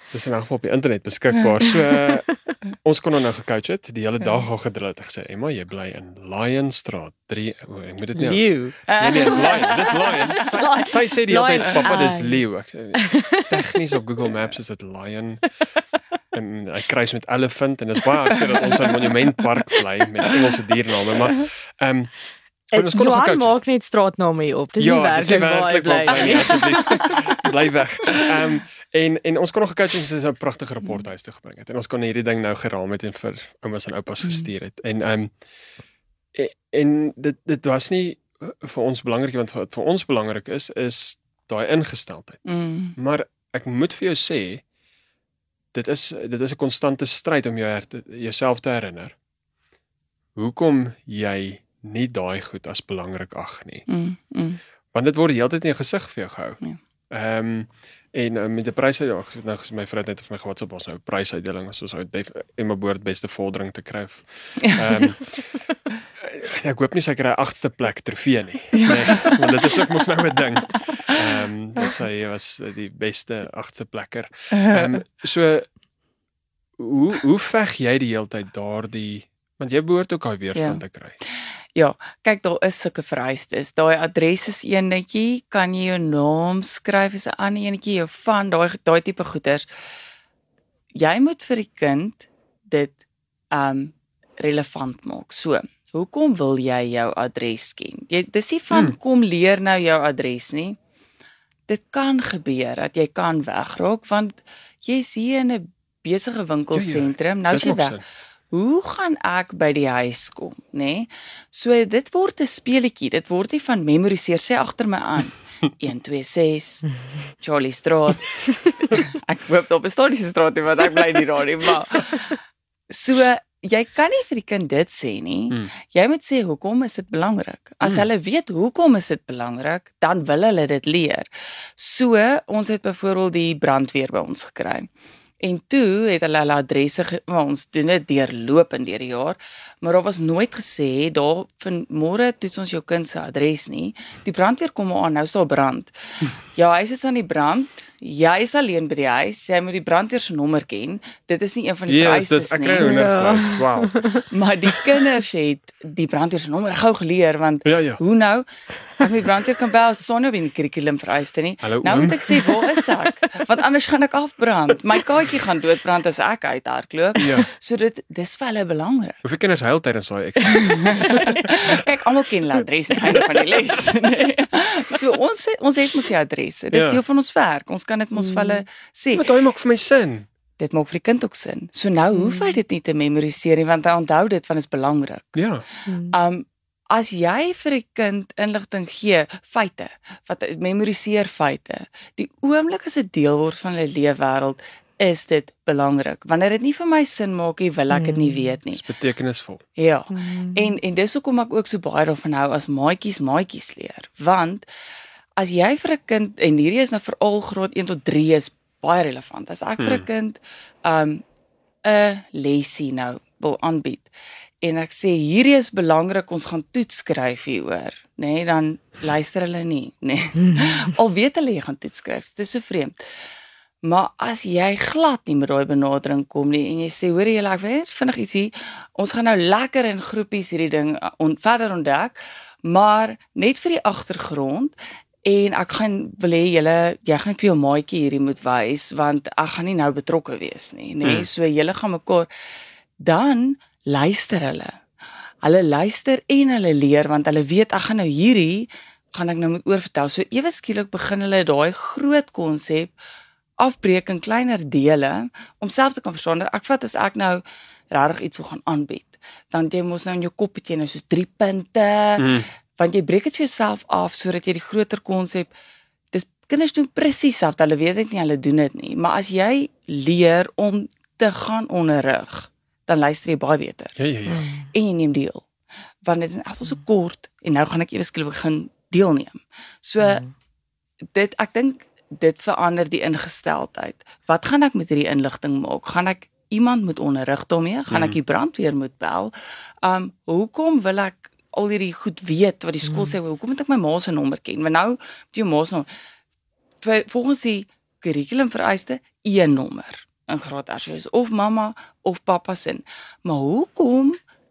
Dis in geval op die internet beskikbaar. So uh, ons kon nou gecoach het die hele dag al gedrill het gesê, "Emma, jy bly in Lionstraat 3." O, ek moet dit nie. Leeu. Nee, nee, dis Lion. Dis Lion. Sy, sy sê die hele tyd, "Pappa, dis leeu." Tegnies op Google Maps is dit Lion en hy kruis met elephant en dit is baie hartseer dat ons in monumentpark bly met Engelse diername maar ehm um, ons kon nog maak net straatname hier op. Dis ja, nie werklik baie bly. Nie asseblief. Bly weg. Ehm um, en en ons kon nog gekyk en dis 'n pragtige rapport huis toe gebring het. En ons kon hierdie ding nou geraam het en vir oumas en oupas gestuur het. En ehm um, en, en dit dit was nie vir ons belangrik want wat vir ons belangrik is is daai ingesteldheid. Mm. maar ek moet vir jou sê dit is dit is 'n konstante stryd om jou her, jouself te herinner. Hoekom jy nie daai goed as belangrik ag nie. Mm, mm. Want dit word heeltyd in jou gesig vir jou gehou. Ja. Ehm um, en uh, met die pryse ja, nou my vrou het vir my WhatsApp ons nou prysuitdeling as ons uit en my boord beste vordering te kry. Ehm um, ek hoop nie sy kry 8ste plek trofee nie. Ja. Nee, want dit is ook mos nou 'n ding. Ehm um, dit sê hy was die beste 8ste plekker. Ehm um, so hoe hoe veg jy die hele tyd daardie want jy behoort ook daai weerstand ja. te kry. Ja, kyk daar is sulke vereistes. Daai adres is een netjie, kan jy jou naam skryf as 'n ander enetjie, jou van daai daai tipe goeders. Jy moet vir die kind dit um relevant maak. So, hoekom wil jy jou adres ken? Jy dis nie van hmm. kom leer nou jou adres nie. Dit kan gebeur dat jy kan wegraak want jy's hier in 'n besige winkelsentrum, nou is jy weg. Sin hoe gaan ek by die huis kom, nê? Nee? So dit word 'n speletjie. Dit word nie van memoriseer sê agter my aan. 126 Charlie Straat. ek hoop daar bestaan nie 'n straat nie want ek bly nie daar nie, maar so jy kan nie vir die kind dit sê nie. Hmm. Jy moet sê hoekom is dit belangrik? As hmm. hulle weet hoekom is dit belangrik, dan wil hulle dit leer. So ons het byvoorbeeld die brandweer by ons gekry. En toe het hulle hulle adresse ons doen dit deurloop in deur die jaar, maar daar was nooit gesê daar van môre toets ons jou kind se adres nie. Die brandweer kom aan, nou staan brand. Ja, hy is aan die brand. Jy is alleen by die huis. Jy moet die brandweer se nommer ken. Dit is nie een van die vereistes nie. Ja, dis ek kry hom net. Wow. maar die kinders het die brandweer se nommer gou geleer want ja, ja. hoe nou? Ek moet brandweer kan bel sonder binne kurrikulum vereiste nie. Hallo, nou moet ek sê waar is ek? Want anders gaan ek afbrand. My kaartjie gaan doodbrand as ek uithardloop. Ja. So dit dis vir hulle belangrik. Hoeveel kinders huil tydens daai eksamen? Kyk, almal ken hulle adres aan die van die les. Nee. So ons ons het mos die adresse. Dis ja. deel van ons werk. Ons kan dit mos vir hulle mm. sê. Maar daai maak vir my sin. Dit maak vir die kind ook sin. So nou hoef hy mm. dit nie te memoriseer nie want hy onthou dit want dit is belangrik. Ja. Um as jy vir 'n kind inligting gee, feite, wat memoriseer feite, die oomblik as dit deel word van hulle leefwêreld, is dit belangrik. Wanneer dit nie vir my sin maak nie, wil ek dit nie mm. weet nie. Dit is betekenisvol. Ja. Mm. En en dis hoekom ek ook so baie daarvan hou as maatjies maatjies leer, want as jy vir 'n kind en hierdie is nou veral graad 1 tot 3 is baie relevant. As ek hmm. vir 'n kind um 'n lesie nou wil aanbied en ek sê hierdie is belangrik ons gaan toets skryf hieroor nê nee, dan luister hulle nie nê nee. al weet hulle jy gaan toets skryf dit is so vreemd maar as jy glad nie met daai benadering kom nie en jy sê hoor jy ek weet vinnig ietsie ons gaan nou lekker in groepies hierdie ding uh, on, verder ontdek maar net vir die agtergrond en ek gaan wil hê julle jy gaan vir jou maatjie hierdie moet wys want ek gaan nie nou betrokke wees nie nê nee? mm. so julle gaan mekaar dan luister hulle. Hulle luister en hulle leer want hulle weet ek gaan nou hierdie gaan ek nou moet oorvertel. So ewe skielik begin hulle daai groot konsep afbreek in kleiner dele om self te kan verstaan. Ek vat as ek nou regtig iets wil gaan aanbied, dan jy mos nou in jou kop het jy nou soos 3 punte. Mm. Want jy breek dit vir jouself af sodat jy die groter konsep dis kinders doen presies af. Hulle weet dit nie, hulle doen dit nie. Maar as jy leer om te gaan onderrig dan luister jy baie beter. Ja ja ja. En jy neem deel. Want dit is afval so kort en nou gaan ek ewe skielik begin deelneem. So mm. dit ek dink dit verander die ingesteldheid. Wat gaan ek met hierdie inligting maak? Gaan ek iemand moet onderrig daarmee? Gaan ek mm. die brandweer moet bel? Um hoekom wil ek al hierdie goed weet wat die skool mm. sê? Hoekom moet ek my ma se nommer ken? Want nou moet jy ma se nommer volgens die kurrikulum vereiste een nommer in graad R is of mamma of pappa se. Maar hoekom